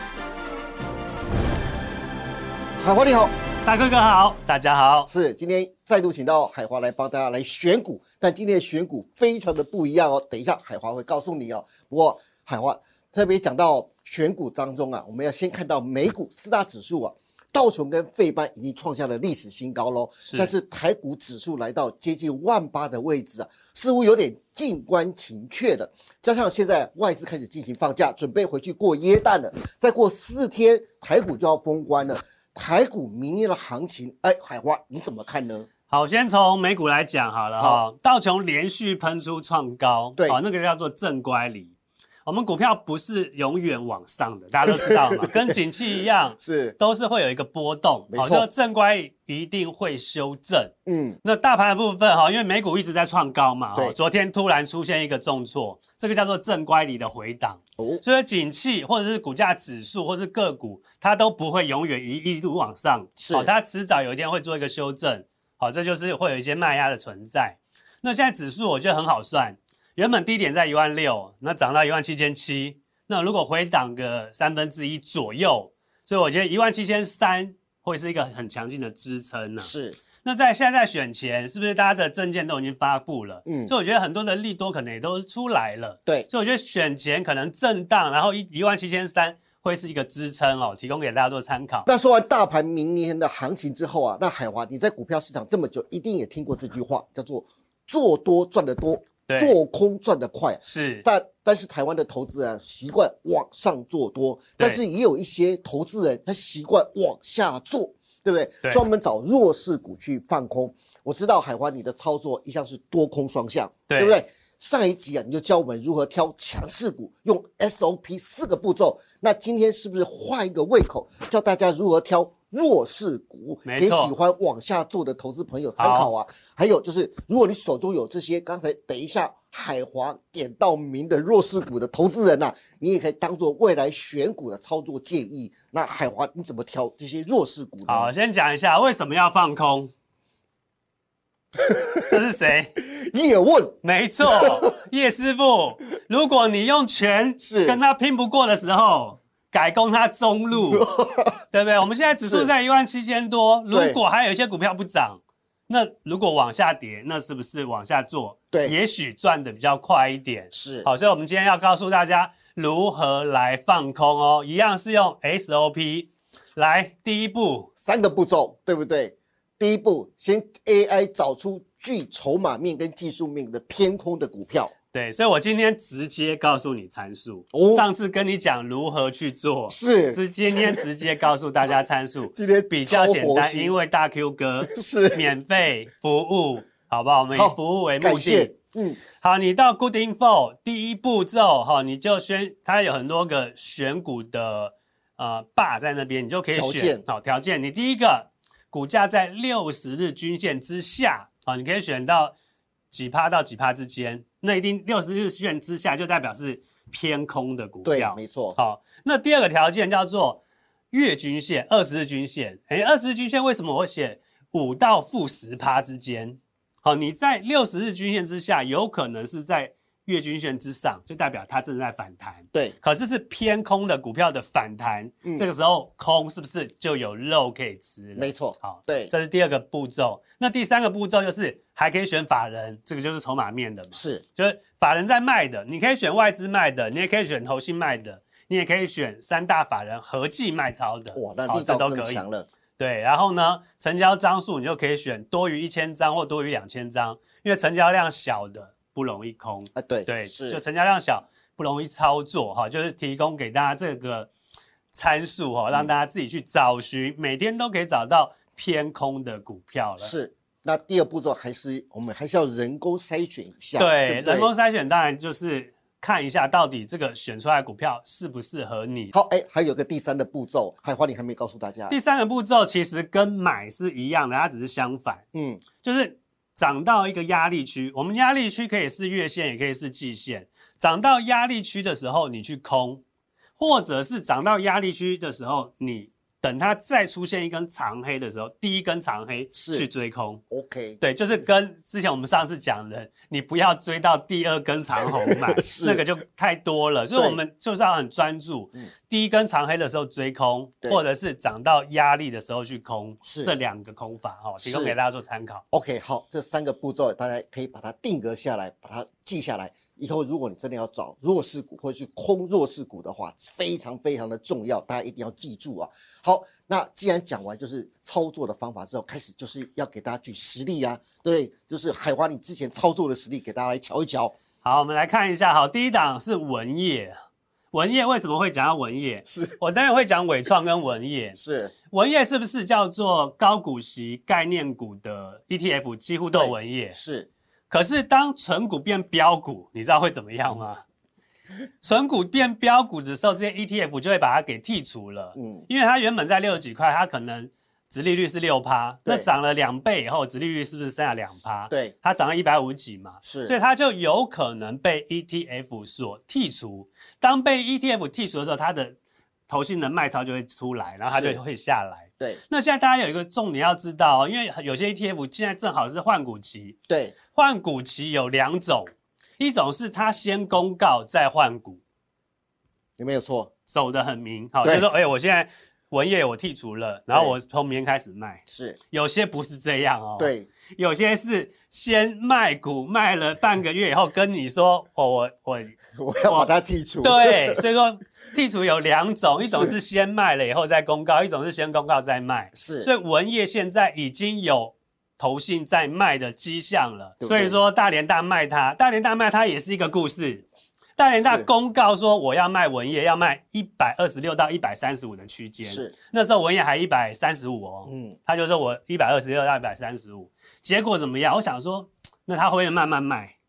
海华你好，大哥哥好，大家好。是今天再度请到海华来帮大家来选股，但今天的选股非常的不一样哦。等一下海华会告诉你哦。不过海华特别讲到选股当中啊，我们要先看到美股四大指数啊，道琼跟费班已经创下了历史新高喽。是但是台股指数来到接近万八的位置啊，似乎有点静观情却的。加上现在外资开始进行放假，准备回去过耶诞了，再过四天台股就要封关了。台股明年的行情，哎，海花你怎么看呢？好，先从美股来讲好了哈、道琼连续喷出创高，对好、那个叫做正乖离。我们股票不是永远往上的，大家都知 道嘛，跟景气一样，是，都是会有一个波动。没好，错这个正乖离一定会修正。嗯，那大盘的部分哈，因为美股一直在创高嘛，对哈，昨天突然出现一个重挫，这个叫做正乖离的回档。哦，所以景气或者是股价指数或者是个股，它都不会永远一一路往上，是好、它迟早有一天会做一个修正，好、这就是会有一些卖压的存在。那现在指数我觉得很好算，原本低点在一万六，那涨到一万七千七，那如果回档个三分之一左右，所以我觉得一万七千三会是一个很强劲的支撑呢、是，那在现在在选前，是不是大家的证件都已经发布了？嗯嗯，所以我觉得很多的利多可能也都出来了。对，所以我觉得选前可能震荡，然后一一万七千三会是一个支撑哦，提供给大家做参考。那说完大盘明年的行情之后啊，那海华，你在股票市场这么久，一定也听过这句话，叫做“做多赚得多，对做空赚得快”。啊是但但是台湾的投资人习惯往上做多，但是也有一些投资人他习惯往下做，对不对？对专门找弱势股去放空。我知道海华你的操作一向是多空双向，对不对？上一集啊，你就教我们如何挑强势股，用 SOP 四个步骤。那今天是不是换一个胃口，教大家如何挑弱势股，没给错喜欢往下做的投资朋友参考啊？还有就是，如果你手中有这些刚才等一下海华点到名的弱势股的投资人呐、啊你也可以当做未来选股的操作建议。那海华你怎么挑这些弱势股呢？好，先讲一下为什么要放空。这是谁？叶问没错，叶师傅。如果你用拳是跟他拼不过的时候，改攻他中 路，对不对？我们现在指数是在一万七千多，如对果还有一些股票不涨，那如果往下跌，那是不是往下做？对也许赚的比较快一点。是好，所以我们今天要告诉大家如何来放空哦，一样是用 SOP。来，第一步，三个步骤，对不对？第一步，先 AI 找出具筹码面跟技术面的偏空的股票。对，所以我今天直接告诉你参数。哦上次跟你讲如何去做，是，是今天直接告诉大家参数 今天比较简超佛单，心因为大 Q 哥 是免费服务，好不好？我们以好服务为目感的谢。，嗯，好，你到 Good Info 第一步骤哈、你就选，它有很多个选股的呃 bar 在那边，你就可以条选件好条件。你第一个股价在六十日均线之下啊、你可以选到几趴到几趴之间，那一定六十日均线之下就代表是偏空的股对票，。没错，好，那第二个条件叫做月均线、二十日均线。哎，二十日均线为什么我会写五到负十趴之间？好，你在六十日均线之下，有可能是在月均线之上，就代表它正在反弹。对，可是是偏空的股票的反弹，嗯这个时候空是不是就有肉可以吃了？没错好，对这是第二个步骤。那第三个步骤就是还可以选法人，这个就是筹码面的嘛。是就是法人在卖的，你可以选外资卖的，你也可以选投信卖的，你也可以选三大法人合计卖超的。哇，那好力哦这道都更可以。强了，对，然后呢，成交张数你就可以选多于一千张或多于两千张，因为成交量小的不容易空。啊，对，，对，就是成交量小不容易操作哈，就是提供给大家这个参数嗯哈，让大家自己去找寻，每天都可以找到偏空的股票了。是。那第二步骤还是我们还是要人工筛选一下，对，不对人工筛选当然就是看一下到底这个选出来的股票适不适合你。好，哎，还有个第三的步骤，海花你还没告诉大家，第三个步骤其实跟买是一样的，它只是相反，嗯，就是涨到一个压力区，我们压力区可以是月线，也可以是季线。涨到压力区的时候，你去空，或者是涨到压力区的时候，你等它再出现一根长黑的时候，第一根长黑是去追空。 OK，对，就是跟之前我们上次讲的，你不要追到第二根长红嘛 是，那个就太多了，所以对我们就是要很专注嗯。第一根长黑的时候追空，对或者是涨到压力的时候去空，是这两个空法哦，提供是给大家做参考。 OK，好，这三个步骤大家可以把它定格下来，把它记下来。以后如果你真的要找弱势股或者去空弱势股的话，非常非常的重要，大家一定要记住啊。好，那既然讲完就是操作的方法之后，开始就是要给大家举实例啊，对不对，就是海华你之前操作的实例，给大家来瞧一瞧。好，我们来看一下，好，第一档是文业，文业为什么会讲到文业？是我当然会讲伟创跟文业，是，文业是不是叫做高股息概念股的 ETF，几乎都有对文业？是可是当纯股变标股，你知道会怎么样吗？纯股变标股的时候，这些 ETF 就会把它给剔除了，嗯因为它原本在六十几块，它可能殖利率是六趴，对那涨了两倍以后，殖利率是不是剩下两趴？，对它涨了一百五几嘛，所以是它就有可能被 ETF 所剔除。当被 ETF 剔除的时候，它的投信的卖超就会出来，然后它是就会下来。对那现在大家有一个重点要知道哦，因为有些 ETF 现在正好是换股期，对换股期有两种，一种是他先公告再换股，你没有错，走得很明，好，就对是说，哎、我现在文业我剔除了，然后我从明天开始卖。是有些不是这样哦，，对有些是先卖股，卖了半个月以后跟你说，哦，我 我我要把它剔除。对，所以说剔除有两种，一种是是先卖了以后再公告，一种是先公告再卖。是所以文业现在已经有投信在卖的迹象了，对不所对以说大连大卖它，大连大卖它也是一个故事。大连大是公告说我要卖文业，要卖一百二十六到一百三十五的区间，是那时候文业还一百三十五哦，嗯他就说我一百二十六到一百三十五，结果怎么样？我想说，那他会不会慢慢卖？